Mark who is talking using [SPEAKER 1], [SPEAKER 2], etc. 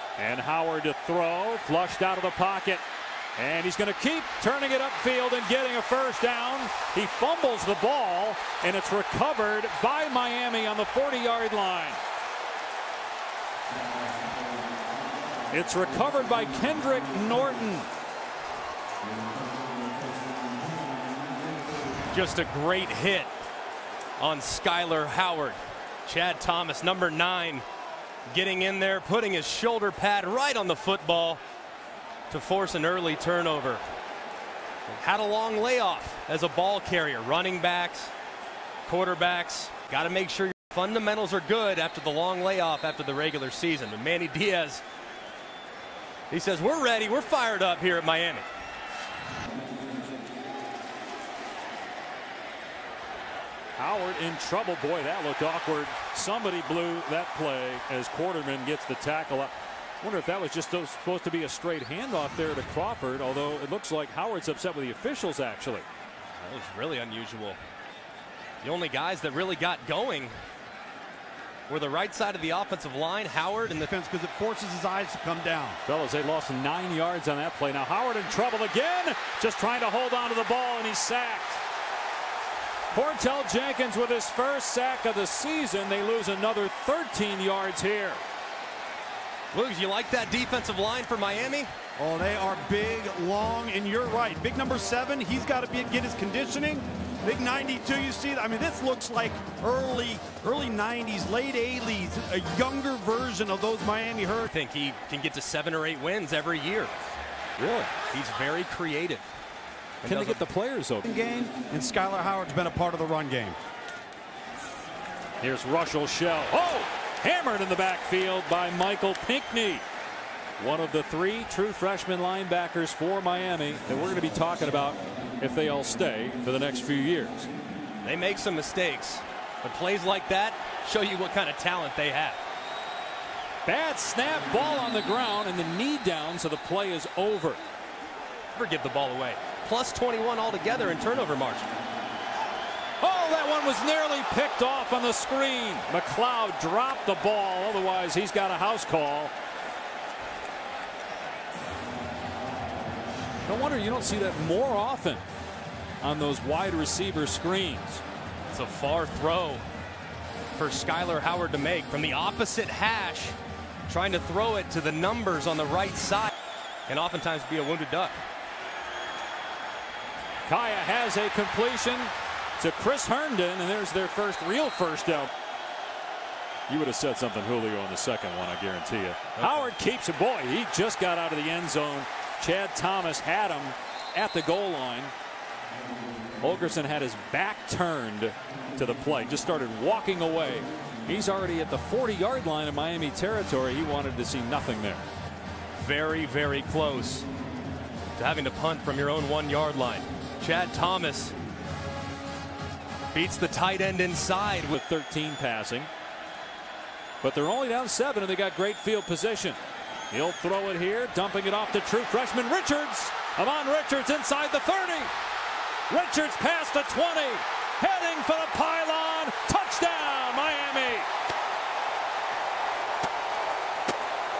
[SPEAKER 1] And Howard to throw, flushed out of the pocket. And he's going to keep turning it upfield and getting a first down. He fumbles the ball, and it's recovered by Miami on the 40 yard line. It's recovered by Kendrick Norton.
[SPEAKER 2] Just a great hit on Skyler Howard. Chad Thomas, number nine, getting in there, putting his shoulder pad right on the football to force an early turnover. Had a long layoff as a ball carrier. Running backs, quarterbacks, got to make sure your fundamentals are good after the long layoff after the regular season. And Manny Diaz, he says, We're ready, we're fired up here at Miami.
[SPEAKER 1] Howard in trouble. Boy, that looked awkward. Somebody blew that play as Quarterman gets the tackle up. Wonder if that was just supposed to be a straight handoff there to Crawford, although it looks like Howard's upset with the officials actually.
[SPEAKER 2] That was really unusual. The only guys that really got going were the right side of the offensive line, Howard, and the
[SPEAKER 3] defense because it forces his eyes to come down.
[SPEAKER 1] Fellas, they lost nine yards on that play. Now Howard in trouble again, just trying to hold on to the ball, and he's sacked. Courtel Jenkins with his first sack of the season. They lose another 13 yards here.
[SPEAKER 2] Luke, you like that defensive line for Miami?
[SPEAKER 3] Oh, they are big, long, and you're right. Big number seven, he's got to be, get his conditioning. Big 92, you see, I mean, this looks like early, early 90s, late 80s, a younger version of those Miami Hurricanes.
[SPEAKER 2] I think he can get to seven or eight wins every year.
[SPEAKER 1] Really?
[SPEAKER 2] He's very creative.
[SPEAKER 1] Can they get the players open?
[SPEAKER 3] Game, and Skyler Howard's been a part of the run game.
[SPEAKER 1] Here's Rushel Shell. Oh! Hammered in the backfield by Michael Pinckney. One of the three true freshman linebackers for Miami that we're going to be talking about if they all stay for the next few years.
[SPEAKER 2] They make some mistakes, but plays like that show you what kind of talent they have.
[SPEAKER 1] Bad snap, ball on the ground, and the knee down, so the play is over.
[SPEAKER 2] Never give the ball away. Plus 21 altogether in turnover margin.
[SPEAKER 1] Oh, that one was nearly picked off on the screen. McLeod dropped the ball. Otherwise, he's got a house call. No wonder you don't see that more often on those wide receiver screens.
[SPEAKER 2] It's a far throw for Skyler Howard to make from the opposite hash, trying to throw it to the numbers on the right side. and oftentimes be a wounded duck.
[SPEAKER 1] Kaaya has a completion to Chris Herndon, and there's their first real first down. You would have said something Julio on the second one, I guarantee you. Okay. Howard keeps it. Boy, he just got out of the end zone. Chad Thomas had him at the goal line. Holgorsen had his back turned to the play, just started walking away. He's already at the 40 yard line of Miami territory. He wanted to see nothing there.
[SPEAKER 2] Very, very close to having to punt from your own one yard line. Chad Thomas beats the tight end inside
[SPEAKER 1] with 13 passing. But they're only down seven and they got great field position. He'll throw it here, dumping it off to true freshman Richards. Ahmmon Richards inside the 30. Richards past the 20. Heading for the pylon.